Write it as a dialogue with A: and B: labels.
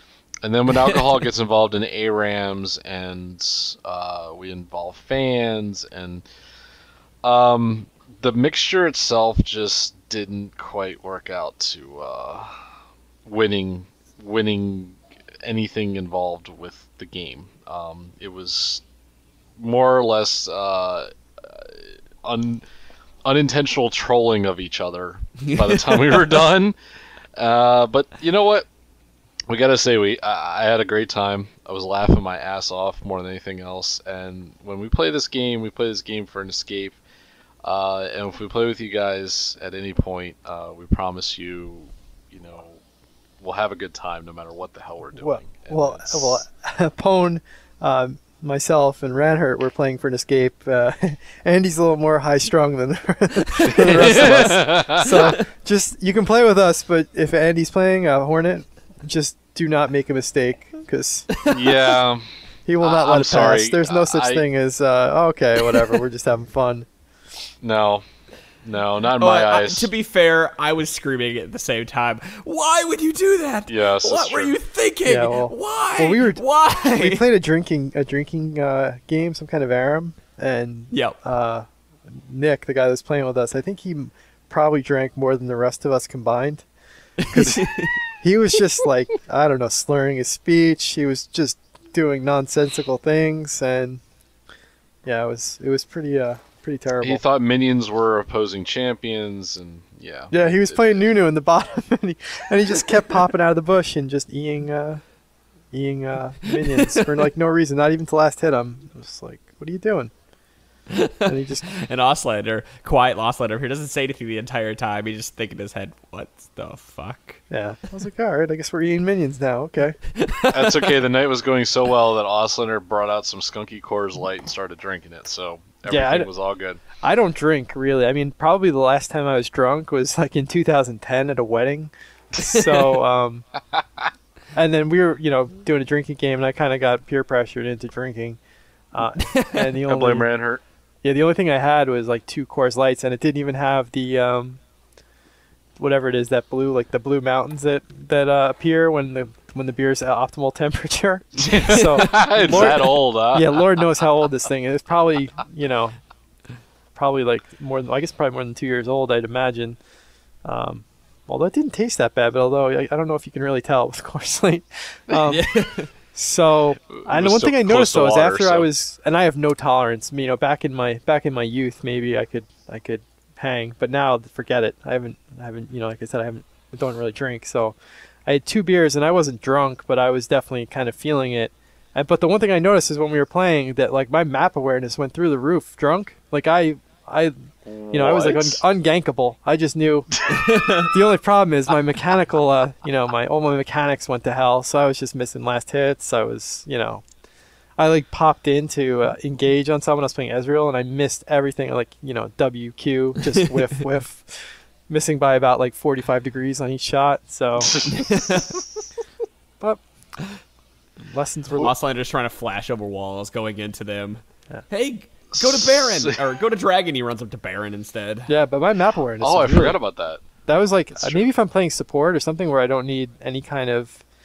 A: And then when alcohol gets involved in ARAMs and uh, we involve fans and um, the mixture itself just didn't quite work out to uh, winning winning anything involved with the game. Um, it was more or less uh, un, unintentional trolling of each other by the time we were done. Uh, but you know what? We gotta say we I, I had a great time. I was laughing my ass off more than anything else. And when we play this game, we play this game for an escape. Uh, and if we play with you guys at any point, uh, we promise you, you know, we'll have a good time no matter what the hell we're doing.
B: Well,
A: And
B: well, well, Pone, um, myself, and Ranhert were playing for an escape. Uh, Andy's a little more high strung than, the- than the rest of us. So just you can play with us, but if Andy's playing uh, Hornet, just do not make a mistake because
A: yeah.
B: he will not
A: I-
B: let
A: I'm
B: it
A: sorry.
B: pass. There's no such
A: I-
B: thing as uh, okay, whatever. We're just having fun.
A: No, no, not in
C: Oh,
A: my
C: I-
A: eyes.
C: to be fair, I was screaming at the same time. Why would you do that?
A: Yes,
C: What were
A: true.
C: you thinking?
B: Yeah, well-
C: Why?
B: well, we were-
C: Why?
B: We played a drinking a drinking uh, game, some kind of aram, and
C: Yep.
B: uh, Nick, the guy that's playing with us, I think he probably drank more than the rest of us combined. Because he was just like, I don't know, slurring his speech. He was just doing nonsensical things, and yeah, it was it was pretty uh pretty terrible.
A: he thought minions were opposing champions, and yeah.
B: yeah, he was
A: It-
B: playing Nunu in the bottom, and he, and he just kept popping out of the bush and just eating uh, eating uh, minions for like no reason, not even to last hit him. It was like, what are you doing? And he just
C: And Oslander, quiet Oslander, who doesn't say anything the entire time. He's just thinking in his head, "What the fuck?"
B: Yeah. I was like, all right, I guess we're eating minions now. Okay.
A: That's okay. The night was going so well that Oslander brought out some skunky Coors Light and started drinking it, so everything
B: Yeah, I d-
A: was all good.
B: I don't drink really. I mean, probably the last time I was drunk was like in 2010 at a wedding. So, um, and then we were, you know, doing a drinking game, and I kind of got peer pressured into drinking. Uh, and the
A: I
B: only
A: blame Ranhert.
B: yeah, the only thing I had was like two Coors Lights, and it didn't even have the um, whatever it is that blue, like the blue mountains that that uh, appear when the when the beer's at optimal temperature. so
A: it's
B: Lord-
A: that old, huh?
B: yeah, Lord knows how old this thing is. It's probably, you know, probably like more than I guess probably more than two years old, I'd imagine. Um, although it didn't taste that bad, but although I, I don't know if you can really tell with Coors Light. Um, So, and one
A: still
B: thing I noticed though is
A: water,
B: after I was, and I have no tolerance. You know, back in my back in my youth, maybe I could I could hang, but now forget it. I haven't I haven't you know like I said I haven't I don't really drink. So, I had two beers and I wasn't drunk, but I was definitely kind of feeling it. And, but the one thing I noticed is when we were playing that like my map awareness went through the roof drunk. Like I I, you know, I was like
A: What?
B: un- ungankable. I just knew. the only problem is my mechanical, uh, you know, my all my mechanics went to hell. So I was just missing last hits. I was, you know, I like popped in to uh, engage on someone. I was playing Ezreal, and I missed everything. Like you know, WQ, just whiff whiff, missing by about like 45 degrees on each shot. So, but lessons were
C: Lost Lander's trying to flash over walls, going into them.
B: Yeah.
C: Hey, go to Baron or go to Dragon. He runs up to Baron instead.
B: yeah. But my map awareness.
A: oh, I
B: really-
A: forgot about that.
B: That was like uh, maybe if I'm playing support or something where I don't need any kind of